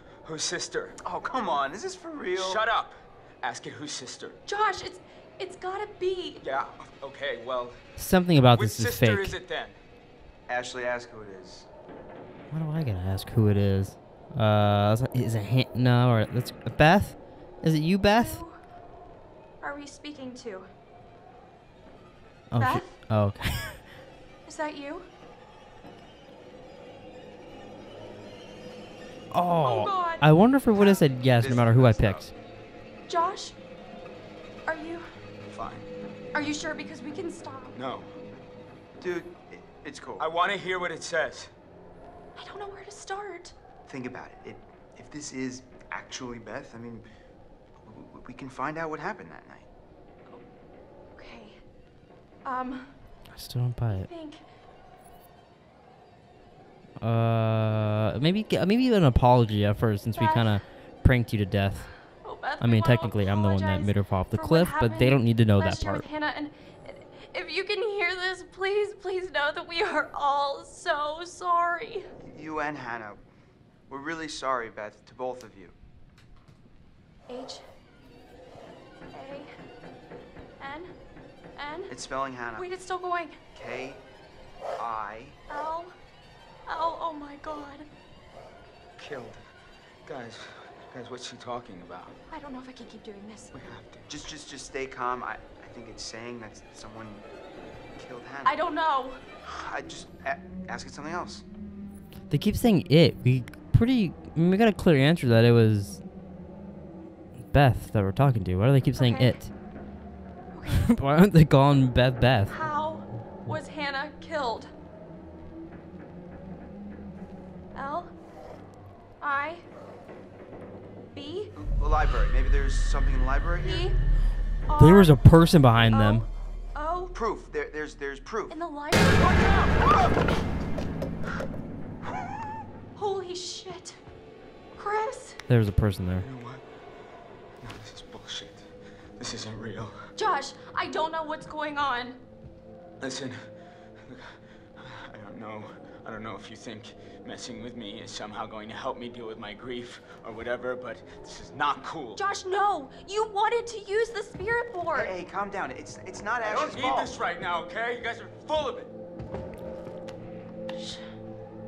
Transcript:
Whose sister? Oh come on, is this for real? Shut up! Ask it whose sister. Josh, it's it's gotta be. Yeah, okay, well. something about this is fake. Which sister fake. is it then? Ashley, ask who it is. Why do I gotta ask who it is? Uh, is it Han- no or let's Beth? Is it you, Beth? Who are we speaking to? Oh, she- Beth? oh okay. Is that you? Oh, God. I wonder if it would have said yes no matter who I picked. Josh? Are you Fine. are you sure? Because we can stop. No. Dude, it, it's cool. I want to hear what it says. I don't know where to start. Think about it. it. If this is actually Beth, I mean, w- w- we can find out what happened that night. Okay. Um, I still don't buy I it. think Uh, maybe g- maybe an apology at first since we kind of pranked you to death. Beth, I mean, technically, I'm the one that apologize made her fall off the cliff, but they don't need to know that part. Hannah, and if you can hear this, please, please know that we are all so sorry. You and Hannah, we're really sorry, Beth, to both of you. H A N N. It's spelling Hannah. Wait, it's still going. K I. L L. Oh my God. Killed. Guys, guys, what's she talking about? I don't know if I can keep doing this. We have to. Just, just, just stay calm. I, I think it's saying that someone killed Hannah. I don't know. I just a- ask it something else. They keep saying it. We pretty. I mean, we got a clear answer that it was Beth that we're talking to. Why do they keep saying Okay. it? Why aren't they calling Beth Beth? How was Hannah library. Maybe there's something in the library here. P There was a person behind them. Oh. Proof. There, there's there's proof. in the library. Holy shit. Chris. There was a person there. You know what? No, this is bullshit. This isn't real. Josh, I don't know what's going on. Listen, look, I don't know. I don't know if you think messing with me is somehow going to help me deal with my grief or whatever, but this is not cool. Josh, no. You wanted to use the spirit board. Hey, hey, calm down. It's it's not I don't need fault. this right now, okay? You guys are full of it.